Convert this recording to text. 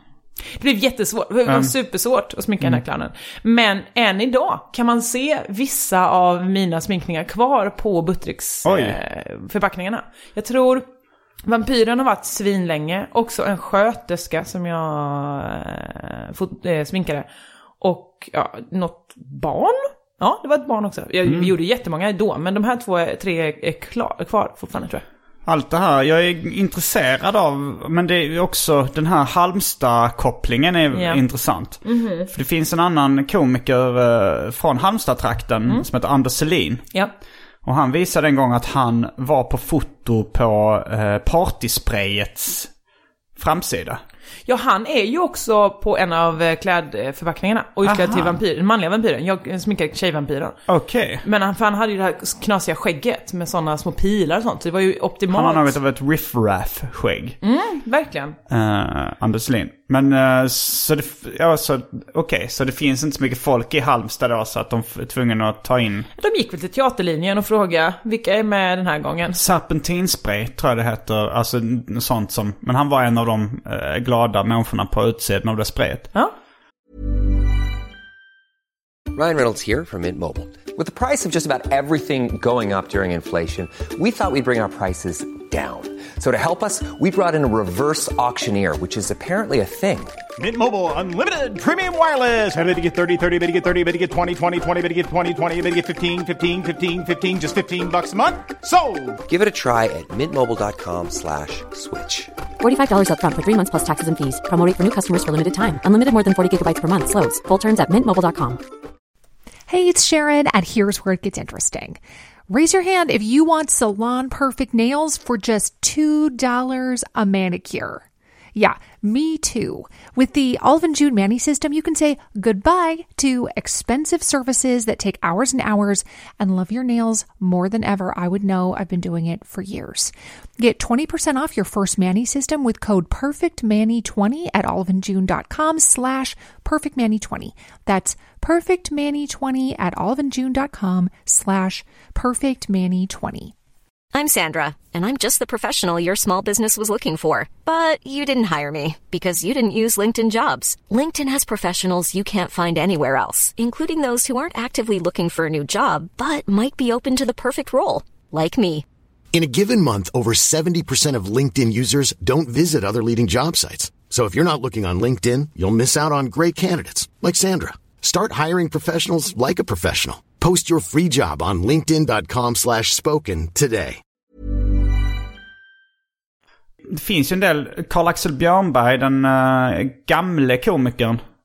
Det blev jättesvårt, det var supersvårt att sminka den här clownen. Men än idag kan man se vissa av mina sminkningar kvar på Buttricks Oj. eh, förpackningarna. Jag tror Vampyren har varit svinlänge, också en sköterska som jag eh, fot, eh, sminkade. Och ja, något barn? Ja, det var ett barn också. Jag gjorde jättemånga då, men de här två, är- tre är klar, kvar fortfarande tror jag. Allt det här, jag är intresserad av, men det är ju också den här Halmstad-kopplingen är Ja. intressant. För det finns en annan komiker eh, från Halmstad-trakten som heter Anders Selin. Ja, Och han visade en gång att han var på foto på eh, Partysprayets framsida. Ja, han är ju också på en av eh, klädförpackningarna och utklädd till vampyr, den manliga vampyren. Jag sminkade tjejvampyren. Okej. Men han, för han hade ju det här knasiga skägget med sådana små pilar och sånt. Så det var ju Han optimalt. har något av ett riff-raff-skägg. Verkligen. Eh, Anders Lind. Men eh, så det, f- ja, så, okej, så det finns inte så mycket folk i Halmstad då så att de f- är tvungna att ta in De gick väl till teaterlinjen och frågade vilka är med den här gången. serpentinspray tror jag det heter. Alltså n- sånt som, men han var en av de eh, glada människorna på utsidan av det sprayet. Ja. Ryan Reynolds here from Mint Mobile. With the price of just about everything going up during inflation, we thought we'd bring our prices down. So to help us, we brought in a reverse auctioneer, which is apparently a thing. Mint Mobile unlimited premium wireless. Ready to get 30, 30, bet you get 30, bet you get 20, 20, 20, bet you get 20, 20, bet you get 15, 15, 15, 15 just 15 bucks a month. So, Give it a try at mintmobile.com slash switch. $45 upfront for three months plus taxes and fees. Promo rate for new customers for limited time. Unlimited more than 40 gigabytes per month. Slows. Full terms at mintmobile.com. Hey, it's Sharon, and here's where it gets interesting. Raise your hand if you want salon perfect nails for just $2 a manicure. Yeah, me too. With the Olive and June Manny system, you can say goodbye to expensive services that take hours and hours and love your nails more than ever. I would know I've been doing it for years. Get 20% off your first Manny system with code PERFECTMANNY20 at oliveandjune.com slash PERFECTMANNY20. That's PERFECTMANNY20 at oliveandjune.com slash PERFECTMANNY20. I'm Sandra, and I'm just the professional your small business was looking for. But you didn't hire me because you didn't use LinkedIn jobs. LinkedIn has professionals you can't find anywhere else, including those who aren't actively looking for a new job but might be open to the perfect role, like me. In a given month, over 70% of LinkedIn users don't visit other leading job sites. So if you're not looking on LinkedIn, you'll miss out on great candidates like Sandra. Start hiring professionals like a professional. Post your free job on linkedin.com/spoken slash spoken today. Det finns ju en del, Karl-Axel Björnberg, den eh, gamle komikern.